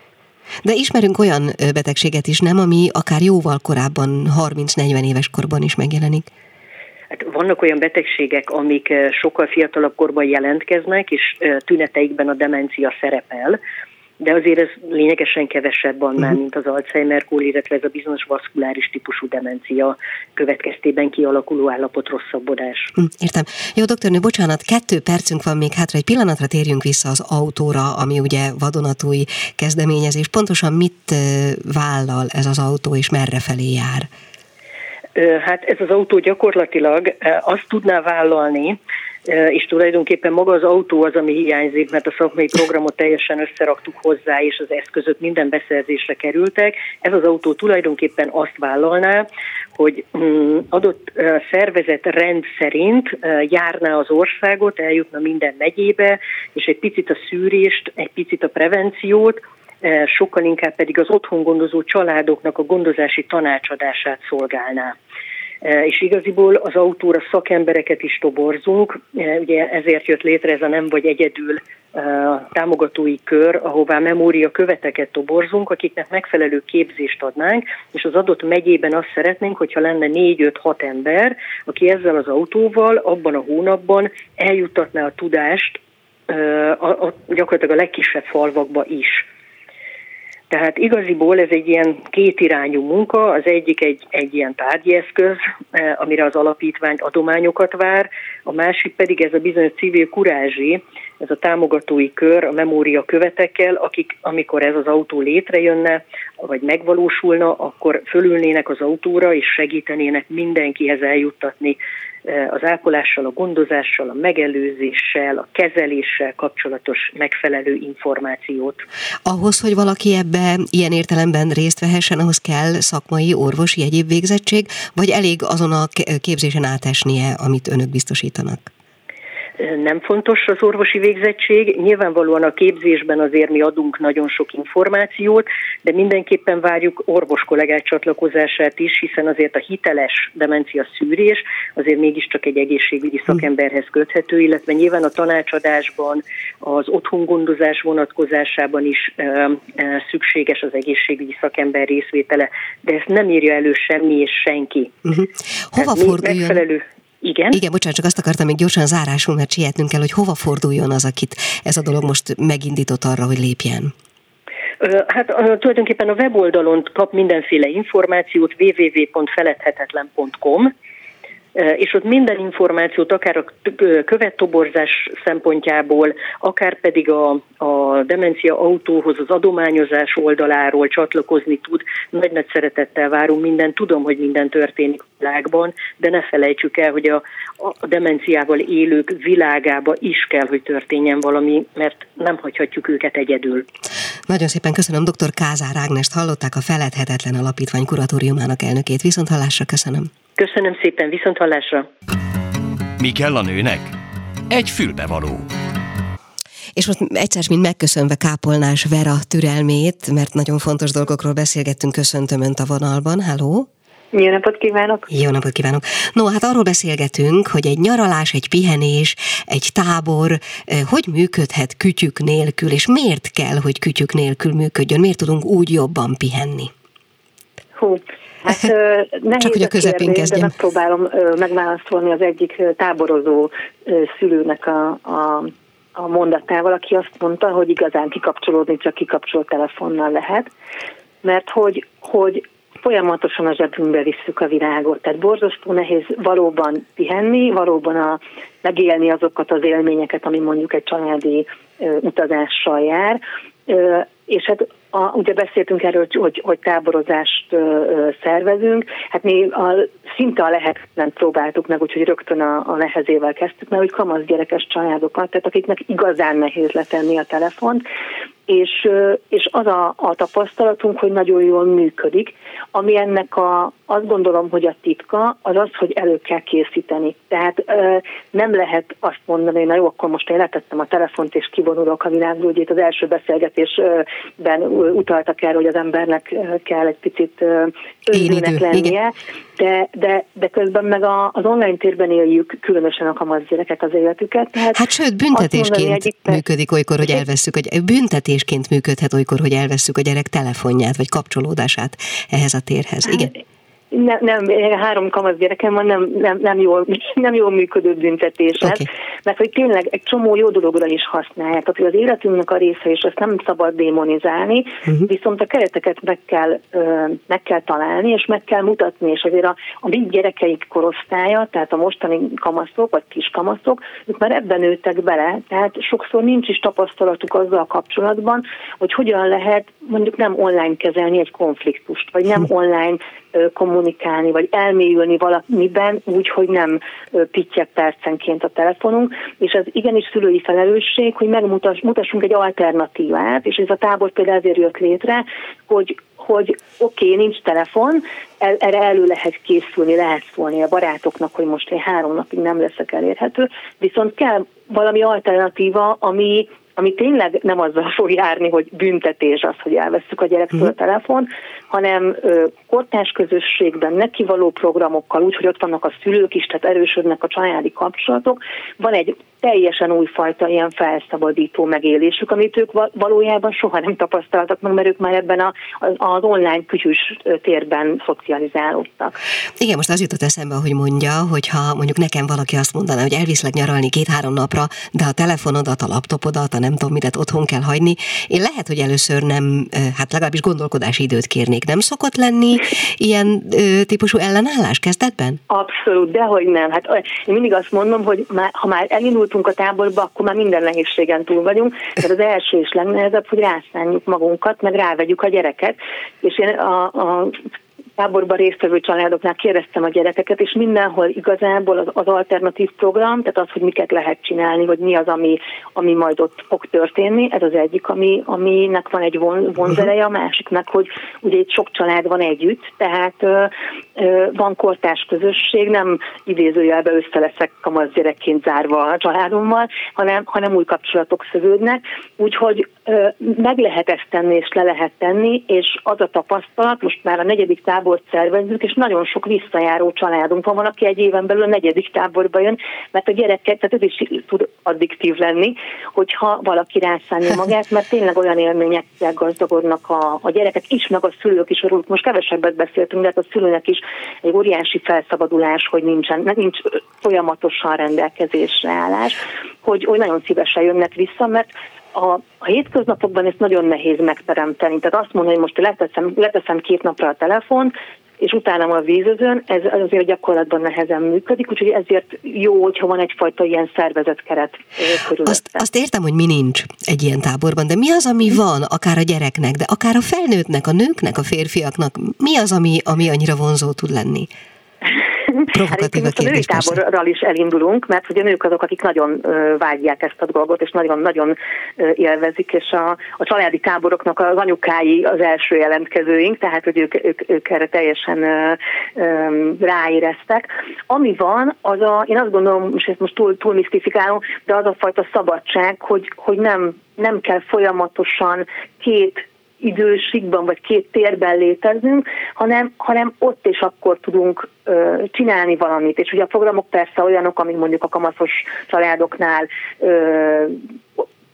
De ismerünk olyan betegséget is, nem, ami akár jóval korábban, 30-40 éves korban is megjelenik? Hát vannak olyan betegségek, amik sokkal fiatalabb korban jelentkeznek, és tüneteikben a demencia szerepel, de azért ez lényegesen kevesebb annál, uh-huh. mint az Alzheimer-kór, illetve ez a bizonyos vaszkuláris típusú demencia következtében kialakuló állapot rosszabbodás. Hm, értem. Jó, doktornő, bocsánat, kettő percünk van még hátra, egy pillanatra térjünk vissza az autóra, ami ugye vadonatúj kezdeményezés. Pontosan mit vállal ez az autó, és merre felé jár? Hát ez az autó gyakorlatilag azt tudná vállalni, és tulajdonképpen maga az autó az, ami hiányzik, mert a szakmai programot teljesen összeraktuk hozzá, és az eszközök minden beszerzésre kerültek. Ez az autó tulajdonképpen azt vállalná, hogy mm, adott szervezet rend szerint járná az országot, eljutna minden megyébe, és egy picit a szűrést, egy picit a prevenciót, sokkal inkább pedig az otthon gondozó családoknak a gondozási tanácsadását szolgálná. E, és igaziból az autóra szakembereket is toborzunk, e, ugye ezért jött létre ez a nem vagy egyedül e, támogatói kör, ahová memória követeket toborzunk, akiknek megfelelő képzést adnánk, és az adott megyében azt szeretnénk, hogyha lenne 4-5-6 ember, aki ezzel az autóval abban a hónapban eljuttatná a tudást a, a, gyakorlatilag a legkisebb falvakba is. Tehát igaziból ez egy ilyen kétirányú munka, az egyik egy, egy ilyen tárgyi eszköz, eh, amire az alapítvány adományokat vár, a másik pedig ez a bizonyos civil kurázsi, ez a támogatói kör a memória követekkel, akik amikor ez az autó létrejönne, vagy megvalósulna, akkor fölülnének az autóra, és segítenének mindenkihez eljuttatni az ápolással, a gondozással, a megelőzéssel, a kezeléssel kapcsolatos megfelelő információt. Ahhoz, hogy valaki ebbe ilyen értelemben részt vehessen, ahhoz kell szakmai, orvosi, egyéb végzettség, vagy elég azon a képzésen átesnie, amit önök biztosítanak? Nem fontos az orvosi végzettség. Nyilvánvalóan a képzésben azért mi adunk nagyon sok információt, de mindenképpen várjuk orvos kollégák csatlakozását is, hiszen azért a hiteles demencia szűrés azért mégiscsak egy egészségügyi hm. szakemberhez köthető, illetve nyilván a tanácsadásban, az otthongondozás vonatkozásában is szükséges az egészségügyi szakember részvétele, de ezt nem írja elő semmi és senki. Uh-huh. Hova forduljon? Megfelelő, igen. Igen, bocsánat, csak azt akartam még gyorsan zárásul, mert sietnünk kell, hogy hova forduljon az, akit ez a dolog most megindított arra, hogy lépjen. Hát tulajdonképpen a weboldalon kap mindenféle információt www.feledhetetlen.com, és ott minden információt, akár a követtoborzás szempontjából, akár pedig a, a demencia autóhoz, az adományozás oldaláról csatlakozni tud. Nagy-nagy szeretettel várunk minden. Tudom, hogy minden történik a világban, de ne felejtsük el, hogy a, a demenciával élők világába is kell, hogy történjen valami, mert nem hagyhatjuk őket egyedül. Nagyon szépen köszönöm, dr. Kázár Ágnest hallották a Feledhetetlen Alapítvány kuratóriumának elnökét. Viszont hallásra köszönöm. Köszönöm szépen, viszont hallásra. Mi kell a nőnek? Egy fülbevaló. És most egyszer, mint megköszönve Kápolnás Vera türelmét, mert nagyon fontos dolgokról beszélgettünk, köszöntöm Önt a vonalban. Halló! Jó napot kívánok! Jó napot kívánok! No, hát arról beszélgetünk, hogy egy nyaralás, egy pihenés, egy tábor eh, hogy működhet kütyük nélkül, és miért kell, hogy kütyük nélkül működjön, miért tudunk úgy jobban pihenni? Hú, Hát nehéz Csak hogy a közepén kérdés, de megpróbálom megválaszolni az egyik táborozó szülőnek a, a, a mondatával, aki azt mondta, hogy igazán kikapcsolódni csak kikapcsolt telefonnal lehet, mert hogy, hogy folyamatosan a zsebünkbe visszük a világot. Tehát borzasztó nehéz valóban pihenni, valóban a, megélni azokat az élményeket, ami mondjuk egy családi ö, utazással jár, ö, és hát a, ugye beszéltünk erről, hogy, hogy táborozást ö, szervezünk, hát mi a, szinte a lehetetlen próbáltuk meg, úgyhogy rögtön a, a nehezével kezdtük, mert hogy kamasz gyerekes családokat, tehát akiknek igazán nehéz letenni a telefont, és, és az a, a tapasztalatunk, hogy nagyon jól működik, ami ennek a, azt gondolom, hogy a titka az az, hogy elő kell készíteni. Tehát nem lehet azt mondani, na jó, akkor most én letettem a telefont és kivonulok a világból, ugye az első beszélgetésben utaltak el, hogy az embernek kell egy picit önzőnek lennie, de, de, de közben meg a, az online térben éljük különösen a kamasz gyerekek az életüket. Tehát hát sőt, büntetésként mondani, működik olykor, hogy elveszük, hogy büntetésként működhet olykor, hogy elveszük a gyerek telefonját, vagy kapcsolódását ehhez a térhez. Igen. Hát, nem, nem, három kamasz gyerekem van, nem, nem, nem, jól, nem jól működő büntetés okay. mert hogy tényleg egy csomó jó dologra is használják, tehát hogy az életünknek a része, és ezt nem szabad démonizálni, uh-huh. viszont a kereteket meg kell, meg kell találni, és meg kell mutatni, és azért a, a mi gyerekeik korosztálya, tehát a mostani kamaszok, vagy kiskamaszok, ők már ebben nőttek bele, tehát sokszor nincs is tapasztalatuk azzal kapcsolatban, hogy hogyan lehet mondjuk nem online kezelni egy konfliktust, vagy nem online kommunikálni, vagy elmélyülni valamiben úgy, hogy nem pittyek percenként a telefonunk, és ez igenis szülői felelősség, hogy megmutassunk egy alternatívát, és ez a tábor például ezért jött létre, hogy hogy oké, okay, nincs telefon, el, erre elő lehet készülni, lehet szólni a barátoknak, hogy most én három napig nem leszek elérhető, viszont kell valami alternatíva, ami, ami tényleg nem azzal fog járni, hogy büntetés az, hogy elveszük a gyerektől a mhm. telefon, hanem kortás közösségben nekivaló programokkal, úgyhogy ott vannak a szülők is, tehát erősödnek a családi kapcsolatok. Van egy teljesen újfajta ilyen felszabadító megélésük, amit ők valójában soha nem tapasztaltak meg, mert ők már ebben a, az online kütyűs térben szocializálódtak. Igen, most az jutott eszembe, hogy mondja, hogy ha mondjuk nekem valaki azt mondaná, hogy elviszlek nyaralni két-három napra, de a telefonodat, a laptopodat, a nem tudom midet otthon kell hagyni, én lehet, hogy először nem, hát legalábbis gondolkodási időt kérnék. Nem szokott lenni ilyen ö, típusú ellenállás kezdetben? Abszolút, dehogy nem. Hát én mindig azt mondom, hogy már, ha már elindult indultunk a táborba, akkor már minden nehézségen túl vagyunk, mert az első és legnehezebb, hogy rászálljuk magunkat, meg rávegyük a gyereket. És én a, a táborban résztvevő családoknál kérdeztem a gyerekeket, és mindenhol igazából az, az alternatív program, tehát az, hogy miket lehet csinálni, hogy mi az, ami, ami majd ott fog történni, ez az egyik, ami, aminek van egy von, vonzereje, a másiknak, hogy ugye itt sok család van együtt, tehát ö, ö, van kortás közösség, nem idézőjelbe össze leszek kamasz gyerekként zárva a családommal, hanem, hanem új kapcsolatok szövődnek, úgyhogy meg lehet ezt tenni, és le lehet tenni, és az a tapasztalat, most már a negyedik tábor tábort szervezünk, és nagyon sok visszajáró családunk van, van, aki egy éven belül a negyedik táborba jön, mert a gyerekek, tehát ez is tud addiktív lenni, hogyha valaki rászánja magát, mert tényleg olyan élményekkel gazdagodnak a, a gyerekek is, meg a szülők is, arról most kevesebbet beszéltünk, de hát a szülőnek is egy óriási felszabadulás, hogy nincsen, nincs folyamatosan rendelkezésre állás, hogy, hogy nagyon szívesen jönnek vissza, mert a, a hétköznapokban ezt nagyon nehéz megteremteni. Tehát azt mondani, hogy most leteszem, leteszem két napra a telefon, és utána a vízözön, ez azért gyakorlatban nehezen működik, úgyhogy ezért jó, hogyha van egyfajta ilyen szervezett keret Azt, azt értem, hogy mi nincs egy ilyen táborban, de mi az, ami van, akár a gyereknek, de akár a felnőttnek, a nőknek, a férfiaknak, mi az, ami, ami annyira vonzó tud lenni? Provokatív hát a női táborral is elindulunk, mert hogy a nők azok, akik nagyon vágyják ezt a dolgot, és nagyon-nagyon élvezik, és a, a családi táboroknak az anyukái az első jelentkezőink, tehát hogy ők, ők, ők erre teljesen ráéreztek. Ami van, az a, én azt gondolom, és ezt most túl, túl misztifikálom, de az a fajta szabadság, hogy, hogy nem, nem kell folyamatosan két időségben vagy két térben létezünk, hanem, hanem ott és akkor tudunk ö, csinálni valamit. És ugye a programok persze olyanok, amik mondjuk a kamaszos családoknál ö,